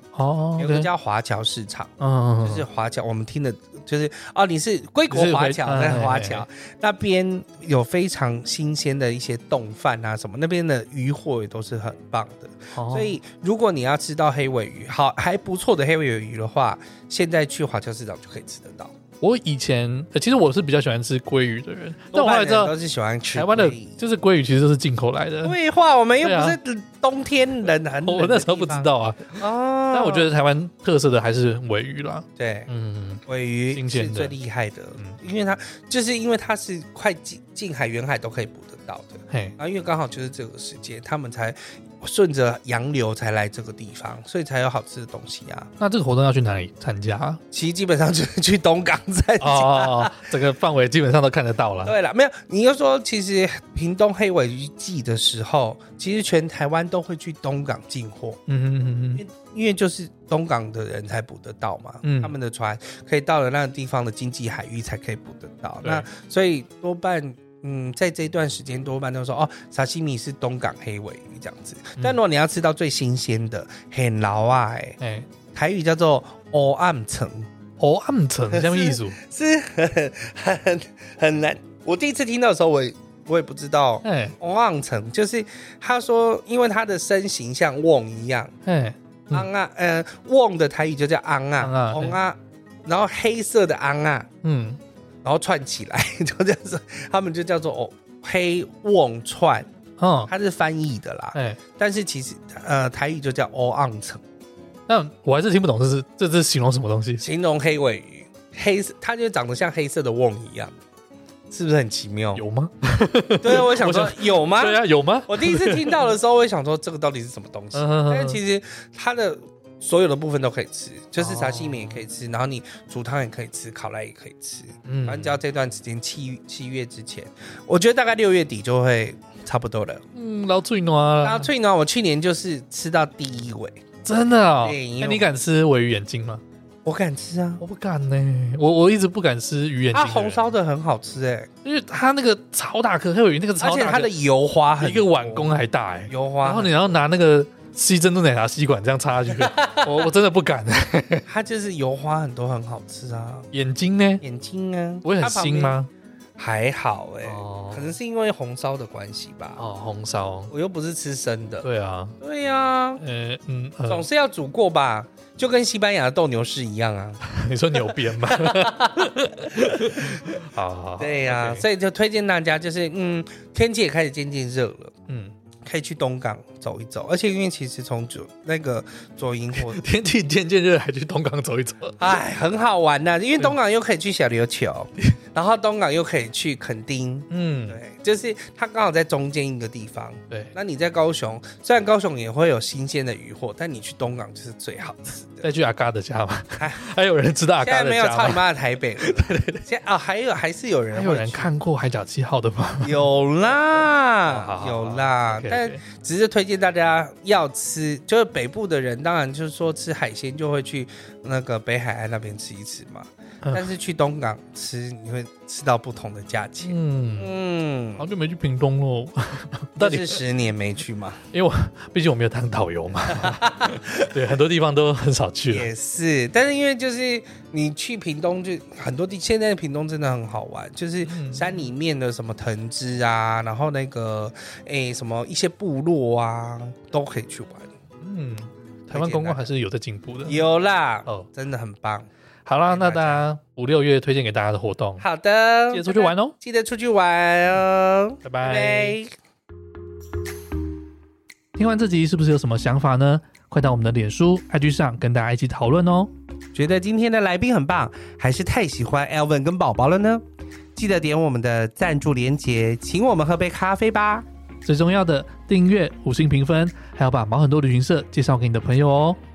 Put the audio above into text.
哦，有 OK 个叫华侨市场，嗯，嗯就是华侨，我们听的就是哦，你是归国华侨，你是回在 华侨哎那边有非常新鲜的一些冻饭啊什么，那边的鱼货也都是很棒的。所所以如果你要吃到黑尾鱼，好还不错的黑尾鱼的话，现在去华侨市场就可以吃得到。我以前、呃其实我是比较喜欢吃鲑鱼的人，但多我后半来知人道都是喜欢吃台湾的鲑鱼啊就是鲑鱼其实都是进口来的，对话，我们又对啊不是冬天人很冷的 我那时候不知道啊。地方哦。但我觉得台湾特色的还是尾鱼啦，对嗯，尾鱼新是鲜的最厉害的，嗯因为它就是因为它是快近近海、远海都可以捕得到的。啊嘿，然后因为刚好就是这个时间，他们才顺着洋流才来这个地方，所以才有好吃的东西啊。那这个活动要去哪里参 加啊？其实基本上就是去东港再哦哦，哦整个范围基本上都看得到了。对了，没有，你就说其实屏东黑尾鱼季的时候，其实全台湾都会去东港进货，嗯嗯嗯 嗯，因为因为就是东港的人才捕得到嘛，嗯他们的船可以到了那个地方的经济海域才可以捕得到。对那所以多半。嗯，在这一段时间，多半都说哦，沙西米是东港黑尾鱼这样子。嗯但如果你要吃到最新鲜的，很老啊、欸，哎，台语叫做“欧暗层哦，暗层什么意 思？”，是很很很难。我第一次听到的时候，我也我也不知道哎“欧暗层”就是他说，因为他的身形像瓮一样，哎，嗯昂啊，呃，瓮的台语就叫昂昂啊啊，昂啊，然后黑色的昂啊，嗯，然后串起来 就这样子，他们就叫做哦黑瓮串，哦，它是翻译的啦，哎，但是其实呃台语就叫欧昂层，那我还是听不懂这是这是形容什么东西形容黑尾鱼，黑色，它就长得像黑色的瓮一样，是不是很奇妙？有吗？对啊，我想说我有吗？对啊，有吗？我第一次听到的时候，我也想说这个到底是什么东西？ 嗯哼哼但是其实它的所有的部分都可以吃，就是炸西米也可以吃，然后你煮汤也可以吃，烤来也可以吃。嗯反正只要这段时间七七月之前，我觉得大概六月底就会差不多了。嗯，老最暖啊，然后翠呢，我去年就是吃到第一尾，真的哦，对因为那我你敢吃尾鱼眼睛吗？我敢吃啊，我不敢呢、我我一直不敢吃鱼眼睛。它啊红，烧的很好吃哎、因为它那个超大颗黑尾鱼，那个而超且大它的油花颗很一个碗多啊公还大哎、油花然后很你要拿那个吸珍珠奶茶吸管这样 插下去，我我真的不敢。多，它就是油花很多，很好吃啊。眼睛呢？眼睛啊，不会它很旁腥边？吗？还好哎、哦可能是因为红烧的关系吧。哦，红烧。我又不是吃生的。对啊，对呀、呃嗯，总呃、是要煮过吧，就跟西班牙的斗牛士一样啊。你说牛鞭吗？ 好好好，对呀、 OK 所以就推荐大家，就是嗯，天气也开始渐渐热了，嗯，可以去东港走一走。而且因为其实从左那个左营 火，天气渐渐热，还去东港走一走。哎，很好玩呐、因为东港又可以去小琉球， 然后东港又可以去垦丁。嗯，对，就是它刚好在中间一个地方。对。那你在高雄，虽然高雄也会有新鲜的渔获，但你去东港就是最好吃的。再去阿嘎的家吗？哎还有人知道阿现嘎在的没有家操你吗？妈的 台北了，现在啊、还有还是有人还会有人去看过《海角七号》的吗？ 有好好啦好，有啦 OK，OK，啊但只是推荐大家要吃，就是北部的人当然就是说吃海鲜就会去那个北海岸那边吃一吃嘛，嗯但是去东港吃你会吃到不同的价钱。嗯，嗯，好久没去屏东喽，到但底是十年没 去嘛，因为我毕竟我没有当导游 嘛，对，很多地方都很少去了。也是，但是因为就是你去屏东就很多地，现在的屏东真的很好玩，就是山里面的什么藤枝啊，然后那个诶、什么一些部落啊，都可以去玩。嗯，台湾观光还是有在进步的。有啦，哦，真的很棒。好啦，那大家五六月推荐给大家的活动，好的，记得出去玩哦，记得出去玩哦，拜拜拜。拜。听完这集是不是有什么想法呢？快到我们的脸书、IG 上跟大家一起讨论哦。觉得今天的来宾很棒，还是太喜欢 Elvin 跟宝宝了呢？记得点我们的赞助连结，请我们喝杯咖啡吧。最重要的，订阅、五星评分，还要把毛很多旅行社介绍给你的朋友哦。